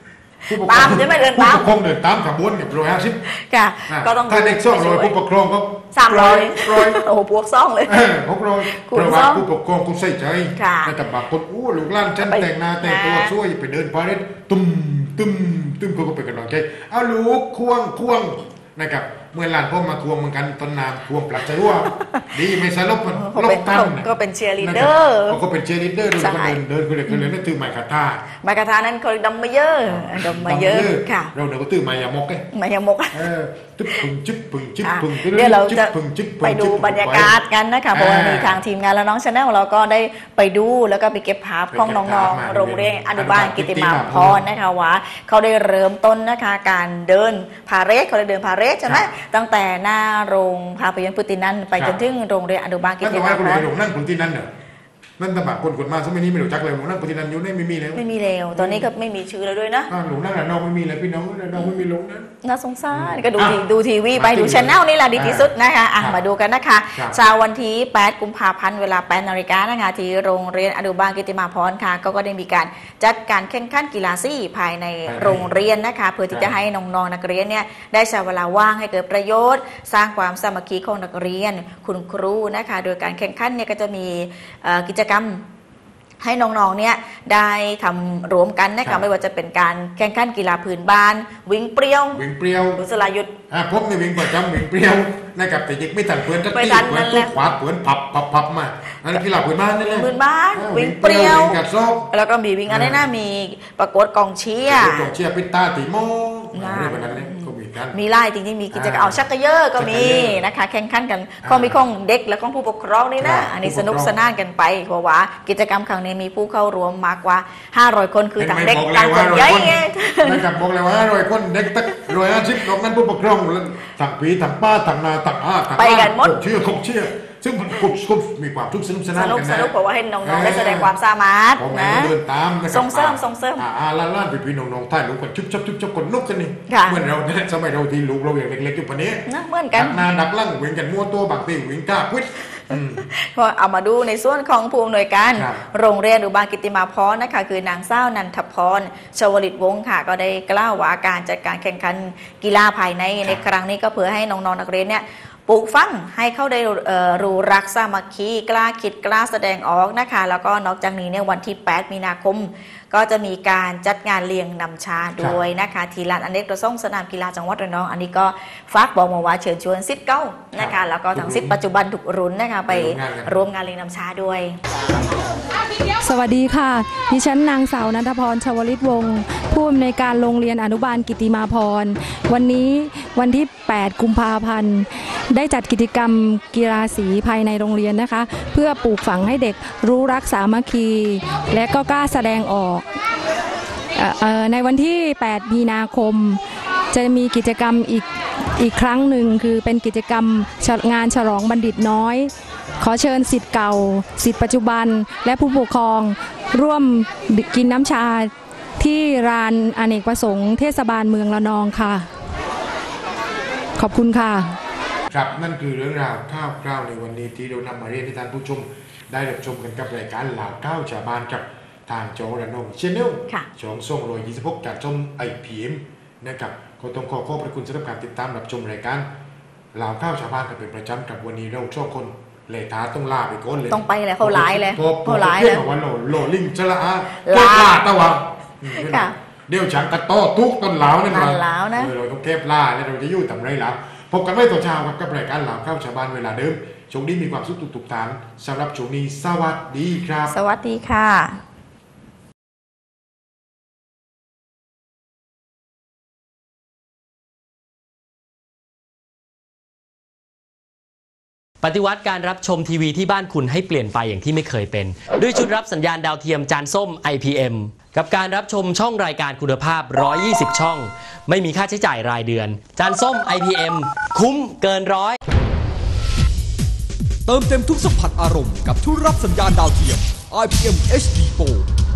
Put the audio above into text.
ผู้ปกครตาองมใช่ไหมเดินตาม ผู้ปกครองเดินตามขบวนกับร้อยห้าสิบค่ะอะก็ต้องถ้าเด็กสองร้อยไปช่วผู้ปกครองก็สามร้อยร้อย โอ้โหพวกซ่องเลย เออหกร้อยคูเพณราะว่าสองผู้ปกครองคุณใส่ใจค่ะแต่บางคนอู้ลูกหล้านฉันไปแต่งหน้าแต่งตัวนะ ช่วยไปเดินพาเหรดตุ้ม ตึมตึมเขาก็เป็นกำลังใจเอาลูกควงควงนะครับ เมื่อหลานพ่อมาควงเหมือนกันต้นน้ำควงปลัดจะรั่วดีไม่สลบมันเขาลเป็นบตั้งก็เป็นเชียร์ลีดนะเดคอรับร์เขาก็เป็นเชียร์ลีดเดอร์ด้วยใช่ก็เดินเดินก็เลยก็เลยนั่นคือไมค์คาท่ามากระทานั้นเขาดำมาเยอะดำมาเยอะค่ะ เราเดี๋ยวก็ตื้อไมายามกไงมายามกเออจึ๊บปึงจึ๊บปึงจึ๊บอะปึงเดี๋ยวเราจะจึ๊บปึงจึ๊บปึงไปดูจึ๊ปึงบรรยากาศกันนะคะเพราะว่ามีทางทีมงานและน้องชาแนลเราก็ได้ไปดูแล้วก็ไปเก็บภาพของไปเก็บน้องภาพมาๆโรงเรียนอนุบาลอนุบาลกิติมากิติมาพรนะคะว่าเขาได้เริ่มต้นนะคะการเดินพาเหรดเขาได้เดินพาเหรดใช่ไหมครับตั้งแต่หน้าโรงภาพยนตร์พุตินันไปจนถึงโรงเรียนอนุบาลกินั่นติก็มาว่าพคุณรไปลงนั่งคุตินันเหรอ นั่นแต่แบบคนคนมาสมัยนี้ไม่รู้จักเลยหลวงนั่งปฏินันอยู่ในไม่มีแล้วไม่มีแล้ว ตอนนี้ก็ไม่มีชื่อแล้วด้วยนะอ่าหลวงนั่งระนองไม่มีเลยพี่น้องระนองไม่มีหลวงนั้นน่าสงสารก็ดูอะทีดูทีวีไปมาดูที่ชแนลนี่แหละดีที่สุดนะคะอะครับมาดูกันนะคะครับเช้าวันที่ 8 กุมภาพันธ์เวลา 8 นาฬิกานะคะที่โรงเรียนอนุบาลกิติมาพรค่ะ ก็ก็ได้มีการจัดการแข่งขันกีฬาซี่ภายในโรงเรียนนะคะ เพื่อที่จะให้น้องๆนักเรียนเนี่ยได้ใช้เวลาว่างให้เกิดประโยชน์ สร้างความสามัคคีของนักเรียนคุณครูนะคะ โดยการแข่งขันเนี่ยก็จะมีเอ่อกิจกรรมให้น้องๆ เนี่ยได้ทำรวมกันนะครัคะบ ไม่ว่าจะเป็นการแข่งขันกีฬาพื้นบ้าน วิ่งเปรี้ยววิ่งเปรี้ยวบุษรายุทธ อ่าผมในวิ่งประจำวิ่งเปรี้ยวนะครับแต่ยิงไม่ทันเพื่อนทักไม่ทีทันเพื่อนนั่นแหตุ๊ละ กขวาเพื่อนพับพับพับมาอันนั้นกีฬาพื้นบ้านนี่แหละพื้นบ้าน อ่าวิ่งเปรี้ยว วิ่งกัดซอก แล้วก็มีวิ่งอะไรนะมีประกวดกองเชียร์กองเชียร์ปิดตาตีโมน่าอะไรแบบนั้นเนี่ย ก็มีกัน มีไล่จริงๆมีกิจกรรมเอาชักกระเยอะก็มีชักกระเยอะนะคะ แข่งขันกันก็มีของเด็กและของผู้ปกครองนี่ครันะบอันนี้ผู้สปกครองนุกสนานกันไปเพราะว่ากิจกรรมครั้งนี้มีผู้เข้ารวมมากกว่า 500 คนคือทั้งเด็กบอกเลทั้ยงคว่านร้อยใหญ่คนไงนะครับบอกเลยว่าร้อยคนเด็กตักร้อยอาชีพนอกนั้นผู้ปกครองถังผีถังป้าถังนาถังอาถังไปกันหมดคงเชื่อคงเชื่อ ซึ่งมันกรุบกรุบมีความทุกข์สนุกสสนานนุกกันสนะนุกเพราะว่าให้น้องๆได้แสดงความสามารถผมเองนะก็เดินตามนะครับส่งเสริมส่งเสริมอ่าอ่าล้านล้านพี่พี่น้องๆถ่ายรูปกันชุบชับชุบชับคนนุกกันนี่ค่ะเหมือนเราเนี่ยสมัยเราที่ลูกเราอย่างเล็กๆอยู่ปะนี้นะเหมือนกันดักหนาดักหลั่งวิ่งกันมั่วตัวบางทีวิ่งกล้าควิดอืมก็เอามาดูในส่วนของผู้อำนวยการครับโรงเรียนอุบาลกิติมาพรนะคะ คือนางเศร้านันทพรชวลิตวงศ์ค่ะ ก็ได้กล่าวว่าการจัดการแข่งขันกีฬาภายในในครั้งนี้ก็เพื่อให้น้องๆนักเรียนเนี่ย ปลูกฝังให้เขาได้เอ่อรู้รักสามัคคีกล้าคิดกล้าแสดงออกนะคะ แล้วก็นอกจากนี้เนี่ยวันที่ 8 มีนาคม ก็จะมีการจัดงานเลี้ยงนำชาด้วยนะคะ ทีลานอเนกประสงค์สนามกีฬาจังหวัดระนอง อันนี้ก็ฝากบอกมาว่าเชิญชวนสิทธิ์เก้านะคะ แล้วก็ทั้งสิทธิ์ปัจจุบันทุกรุ่นนะคะ ไปร่วมงานเลี้ยงนำชาด้วยสวัสดีค่ะ ดิฉันนางสาวนันทพรชวลิตวงศ์ ผู้อำนวยการโรงเรียนอนุบาลกิติมาพร วันนี้วันที่ 8 กุมภาพันธ์ ได้จัดกิจกรรมกีฬาสีภายในโรงเรียนนะคะ เพื่อปลูกฝังให้เด็กรู้รักสามัคคี และก็กล้าแสดงออกออในวันที่ 8 มีนาคม จะมีกิจกรรมอีกอีกครั้งหนึ่งคือเป็นกิจกรรมงานฉลองบัณฑิตน้อย ขอเชิญสิทธิ์เก่า สิทธิ์ปัจจุบันและผู้ปกครอง ร่วมกินน้ำชา ที่ร้านอเนกประสงค์เทศบาลเมืองระนองค่ะ ขอบคุณค่ะ ครับนั่นคือเรื่องราวข้าวคราวในวันนี้ที่เรานำมาเรียนให้ท่านผู้ชม ได้รับชมกันกับรายการหลาวก้าวชาวบ้านกับทางจอระนองเชนเนลค่ะ ช่องส่งรอย26จากชมไอพีเอ็มนะครับก็ต้องขอขอบพระคุณสำหรับการติดตามรับชมรายการหลาวก้าวชาวบ้านกันเป็นประจำกับวันนี้เราช่องคนเลยท้าต้องลาไปก่อนเลยต้องไปเลยเขาร้ายเลยพอพอเขาร้ายเที่เลยงวันโหลโหลลิงชะละอาลาเก็บลาตะวันอืม ค่ะเดี๋ยวฉันตะโต้ทุกต้นเหลานั่นนั่นเหลานะเออเราต้องเก็บลาแล้วเราจะอยู่ทำไรหลาพบกันไม่ต่อนเช้าครับกับรายการหลาวข้าวชาวบ้านเวลาเดิมช่วงนี้มีความสุขทุกๆทานสำหรับช่วงนี้สวัสดีครับ สวัสดีค่ะปฏิวัติการรับชมทีวีที่บ้านคุณให้เปลี่ยนไปอย่างที่ไม่เคยเป็น ด้วยชุดรับสัญญาณดาวเทียมจานส้ม IPM กับการรับชมช่องรายการคุณภาพ 120 ช่อง ไม่มีค่าใช้จ่ายรายเดือน จานส้ม IPM คุ้มเกินร้อย เติมเต็มทุกสัมผัสอารมณ์กับทุกรับสัญญาณดาวเทียม IPM HD Pro